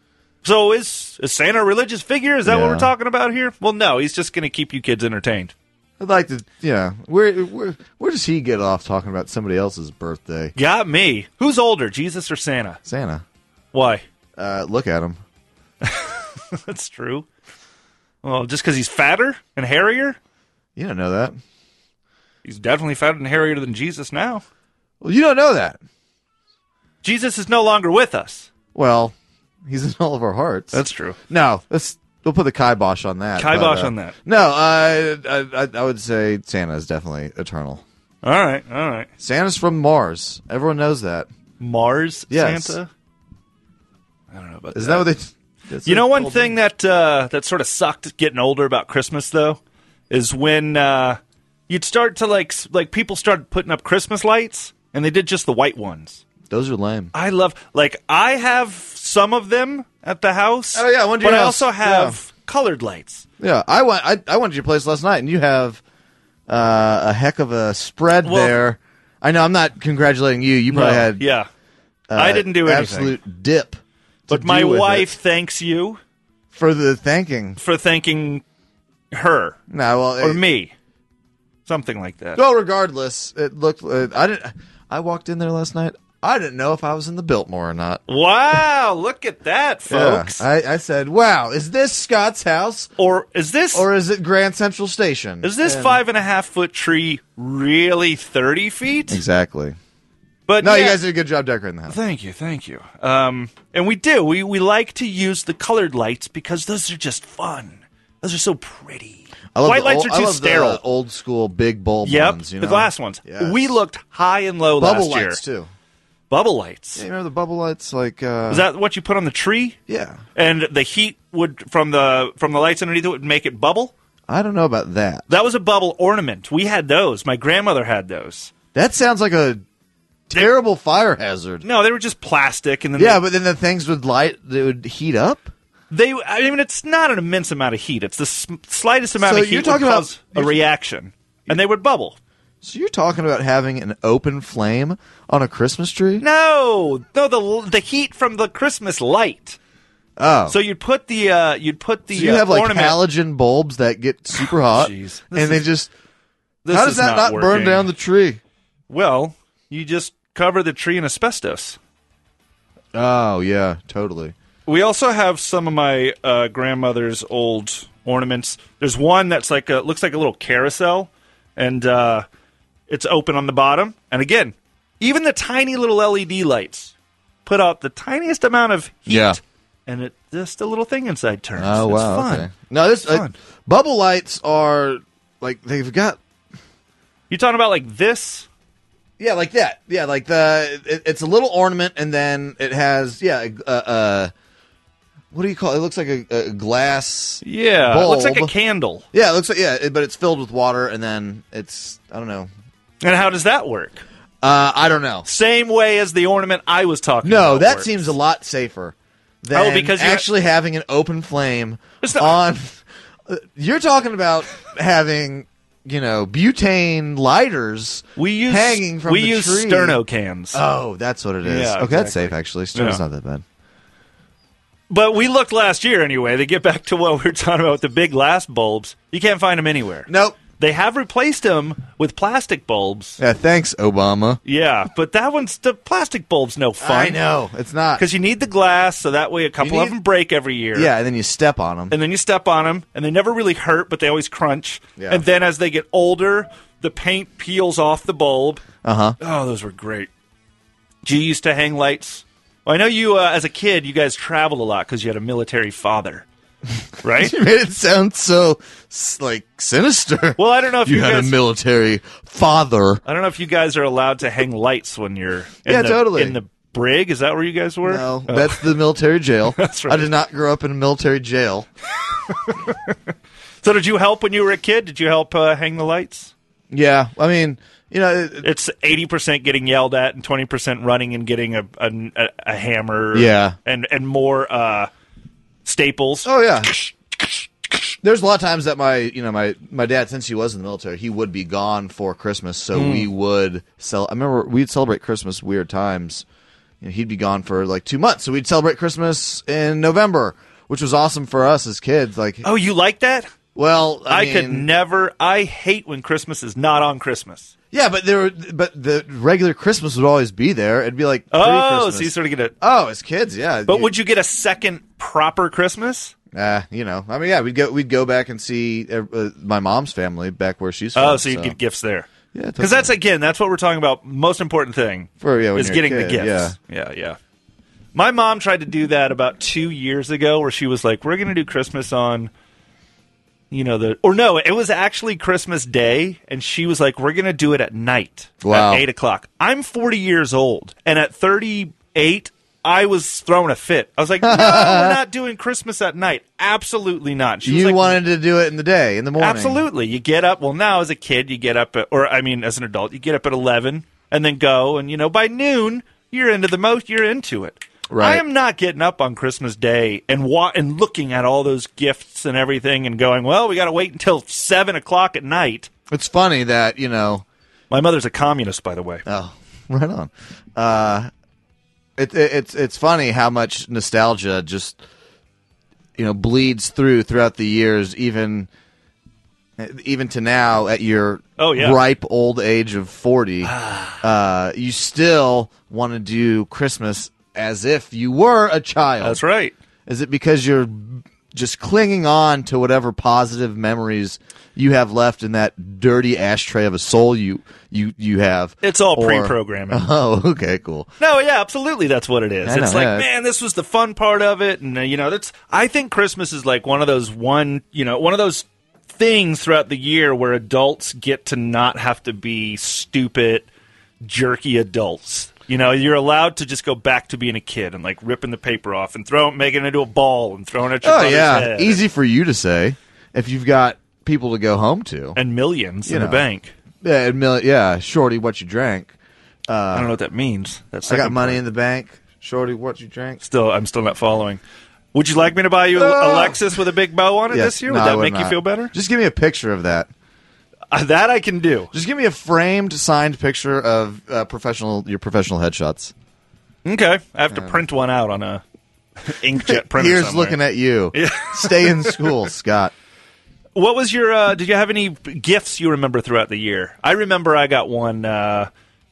So is is Santa a religious figure? Is that what Yeah. we're talking about here? Well, no, he's just going to keep you kids entertained. I'd like to, yeah. Where, where where does he get off talking about somebody else's birthday? Got me. Who's older, Jesus or Santa? Santa. Why? Uh, look at him. That's true. Well, just because he's fatter and hairier, You don't know that. he's definitely fatter and hairier than Jesus now. Well, you don't know that. Jesus is no longer with us. Well, he's in all of our hearts. true. no. Let's we'll put the kibosh on that. Kibosh but, uh, on that. No, I, I I- I would say Santa is definitely eternal. All right, all right. Santa's from Mars. Everyone knows that. Mars Yes. Santa. I don't know about Isn't that. that what they? that's Uh, You know, what one told thing me. that uh, that sort of sucked getting older about Christmas though is when uh, you'd start to like s- like people started putting up Christmas lights and they did just the white ones. Those are lame. I love like I have some of them at the house. Oh, yeah, I went to but your I house. also have colored lights. Yeah, I went. I, I went to your place last night, and you have uh, a heck of a spread Well- there. I know. I'm not congratulating you. You probably No, had. yeah. uh, I didn't do anything. Absolute dip. to But do my with it wife thanks you for the thanking. for thanking her No, well, or it- me, something like that. Well, regardless, it looked. Uh, I didn't. I walked in there last night. I didn't know if I was in the Biltmore or not. Wow, look at that, Yeah. folks. I, I said, "Wow, is this Scott's house or is this or is it Grand Central Station?" Is this And- five and a half foot tree really thirty feet? Exactly. But No, you yeah- guys did a good job decorating the house. Thank you, thank you. Um, and we do. We we like to use the colored lights because those are just fun. Those are so pretty. I love White the lights old- are too I love the sterile. old school big bulb yep, ones. You the know? glass ones. Yes. We looked high and low bubble last year. lights too. Bubble lights. Yeah, you remember the bubble lights? Like uh, Is that what you put on the tree? Yeah, And the heat would from the from the lights underneath it would make it bubble. I don't know about that. That was a bubble ornament. We had those. My grandmother had those. That sounds like a terrible fire hazard. No, they were just plastic, and then Yeah, they, but then the things would light. They would heat up. they. I mean, it's not an immense amount of heat. It's the s- slightest amount So of heat you're would talking about- cause a you're- reaction, and they would bubble. So you're talking about having an open flame on a Christmas tree? No, no, the the heat from the Christmas light. Oh. So you'd put the uh, you'd put the So you uh, have like ornament. Oh, halogen bulbs that get super hot, jeez. and This they is- just This how does is that not, burn working. down the tree? Well, you just cover the tree in asbestos. Oh yeah, totally. We also have some of my uh, grandmother's old ornaments. There's one that's like a, looks like a little carousel, and uh, it's open on the bottom. And again, even the tiny little LED lights put out the tiniest amount of heat, Yeah. and it just a little thing inside turns. Oh it's wow. fun. Okay. No, this uh, fun. bubble lights are like they've got You talking about like this? yeah, like that. Yeah, like the it, it's a little ornament, and then it has yeah, uh, uh what do you call? It, it looks like a, a glass. Yeah, it looks like a Bulb. candle. Yeah, it looks like yeah, it, but it's filled with water, and then it's I don't know. And how does that work? Uh, I don't know. Same way as the ornament I was talking about. No, that works. Oh, seems a lot safer than because you ha- actually having an open flame It's not- on. You're talking about having, you know, butane lighters we use hanging from we the use tree. sterno cans. Oh, that's what it is. Yeah, okay, exactly. that's safe actually. Sterno's Yeah. not that bad. But we looked last year anyway. To get back to what we were talking about with the big glass bulbs, you can't find them anywhere. Nope. They have replaced them with plastic bulbs. Yeah, thanks, Obama. Yeah, but that one's the plastic bulb's no fun. I know it's not. Because you need the glass, so that way a couple of need- them break every year. Yeah, and then you step on them. And then you step on them, and they never really hurt, but they always crunch. Yeah. And then as they get older, the paint peels off the bulb. Uh huh. Oh, those were great. Do you used to hang lights? Well, I know you, uh, as a kid, you guys traveled a lot because you had a military father, right? You made it sound so s- like sinister. Well, I don't know if you, you had guys. a military father. I don't know if you guys are allowed to hang lights when you're in Yeah, the, totally. in the brig. Is that where you guys were? No, Oh. that's the military jail. That's right. I did not grow up in a military jail. so did you help when you were a kid? Did you help uh, hang the lights? Yeah, I mean, you know, it- it- It's eighty percent getting yelled at and twenty percent running and getting a a, a- a hammer. Yeah. and and more uh, staples. oh yeah. There's a lot of times that my, you know, my my dad, since he was in the military, he would be gone for Christmas, so Hmm. we would sell. I remember we'd celebrate Christmas weird times. You know, he'd be gone for like two months, so we'd celebrate Christmas in November, which was awesome for us as kids. Like, Oh, you like that? well, I, I, could mean- never. I hate when Christmas is not on Christmas. yeah, but there, were, but the regular Christmas would always be there. It'd be like, Oh, pre-Christmas. so you sort of get a. oh, as kids, yeah. But would you get a second proper Christmas? Uh, you know, I mean, yeah, we'd go we'd go back and see uh, uh, my mom's family back where she's from. Oh, so you'd get gifts there. Yeah, because that's again, that's what we're talking about. Most important thing For- yeah, when is you're a getting the kid, gifts. Yeah. yeah, My mom tried to do that about two years ago, where she was like, "We're going to do Christmas on." You know the or no, it was actually Christmas Day, and she was like, "We're gonna do it at night Wow. at eight o'clock." I'm 40 years old, and at 38, I was throwing a fit. I was like, "No, we're not doing Christmas at night. Absolutely not." She was you like, wanted to do it in the day, in the morning. Absolutely. You get up. Well, now as a kid, you get up, at, or I mean, as an adult, you get up at eleven and then go, and you know, by noon, you're into the most. You're into it. Right. I am not getting up on Christmas Day and wa- and looking at all those gifts and everything and going, well, we got to wait until seven o'clock at night. It's funny that you know. My mother's a communist, by the way. Oh, right on. Uh, it, it, it's it's funny how much nostalgia just you know bleeds through throughout the years, even even to now at your Oh, yeah. ripe old age of forty. uh, you still want to do Christmas as if you were a child. That's right. Is it because you're just clinging on to whatever positive memories you have left in that dirty ashtray of a soul you you you have. It's all Or- pre-programming. Oh, okay, cool. No, yeah, absolutely. That's what it is. I know, it's like, yeah. man, this was the fun part of it, and uh, you know, that's. I think Christmas is like one of those one, you know, one of those things throughout the year where adults get to not have to be stupid, jerky adults. You know, you're allowed to just go back to being a kid and like ripping the paper off and throwing, making it into a ball and throwing it at your Oh brother's yeah, head. easy for you to say if you've got people to go home to. and millions You in know. the bank. Yeah, and mil- yeah, shorty, what you drank? I don't know what that means. That's Uh, I got money in the bank. Shorty, what you drank? Still, I'm still not following. Would you like me to buy you a Ah! a Lexus with a big bow on it Yes. this year? Would No, I that make you not. feel better? Just give me a picture of that. Uh, that I can do. Just give me a framed, signed picture of uh, professional your professional headshots. Okay, I have to print one out on a inkjet printer. Uh. Here's looking at you. Stay in school, Scott. What was your? Uh, did you have any gifts you remember throughout the year? I remember I got one uh,